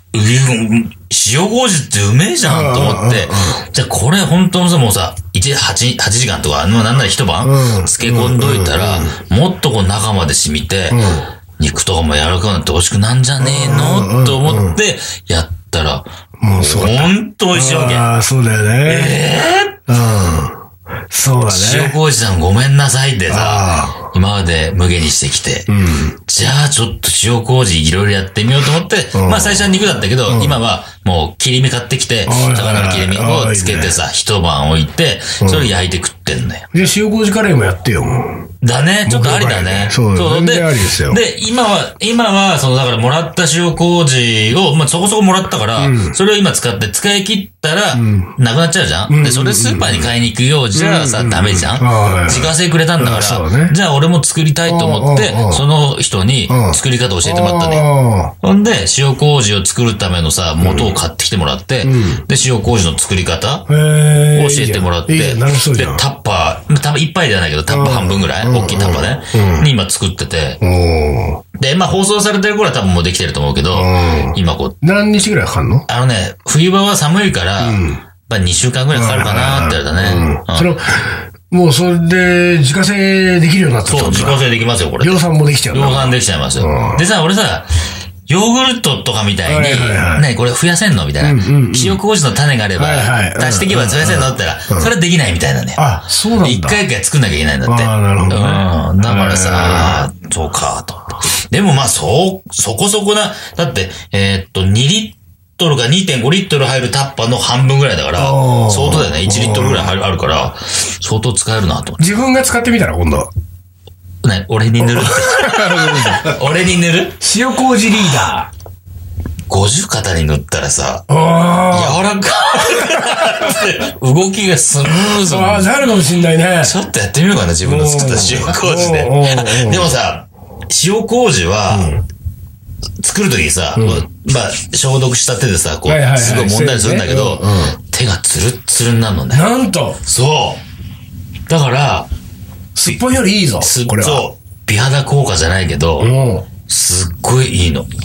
うん塩麹ってうめえじゃんと思って、じゃあこれ本当にさ、もうさ、1、8、8時間とか、もうなんなら一晩うん、漬け込んどいたら、もっとこう中まで染みて、肉とかも柔らかくなって美味しくなんじゃねえのと思って、やったら、う。もうそうだ。本当美味しいわけ。ああ、そうだよね。えうん。そうだー、塩ね。麹さんごめんなさいってさあ、今まで無下にしてきて、じゃあちょっと塩麹いろいろやってみようと思って、まあ最初は肉だったけど、今はもう切り身買ってきて、はいはい魚の切り身をつけてさ、一晩置いて、それ焼いて食ってんだよ。じゃあ塩麹カレーもやってよ、もう。だね。ちょっとありだね。そう全然ありですよで、今は、今は、その、だから、もらった塩麹を、まあ、そこそこもらったから、それを今使って、使い切ったら、なくなっちゃうじゃん。で、それスーパーに買いに行くようじゃさ、ダメじゃうんはいん。自家製くれたんだかそうねら、じゃあ俺も作りたいと思ってうんうんうん、その人にうん作り方教えてもらったね。あほんで、塩麹を作るためのさ、元を買ってきてもらって、で、塩��麹の作りあ。方、へ教えてもらって、いいじゃんいいじゃん楽しそうじで、ゃん。タッパー、タッパー一杯じゃないけど、タッパー半分ぐらい、うん大きいタッパーね、に今作ってて、おーで、まあ放送されてる頃は多分もうできてると思うけど、今こう、何日ぐらいかかんのあのね、冬場は寒いから、まあ2週間ぐらいかかるかなってやつだね。うんそれをもうそれで自家製できるようになったってそう、こと自だ家製できますよ、これ。量量産もできちゃうな。産できちゃいますよ。でさ、俺さ、ヨーグルトとかみたいはいはいはに、ね、これ増やせんのみたいな。塩麹の種があればはいはい、うん足していけば増やせんのって言ったら、それはできないみたいなね。あ、そうなんだ。一回一回作んなきゃいけないんだって。あーなるほどねうん。だからさ、そうか、と。でもまあ、そう、そこそこな、だって、えーっと、2リットルか2.5リットル入るタッパーの半分ぐらいだからあー、相当だよね。1リットルぐらい入るあるから、相当使えるなと思自分が使ってみたら今度。って。ね、俺に 塗る俺に塗る塩麹リーダ ?50 肩に塗ったらさ、ー。あ柔らかい動きがスムーズーにあー、なるかもしんないね。 ちょっとやってみようかな、自分の作った塩麹でおーおーおー。でもさ、塩麹は、作るときさ、まあ、消毒した手でさ、こ、はいはいうはいすごい問題にするんだけどそうねう、手がツルッツルになるのね。なんと、そう。だから、すっぽんよりいいぞすっ。これは。と、美肌効果じゃないけど、うん。すっごいいいの。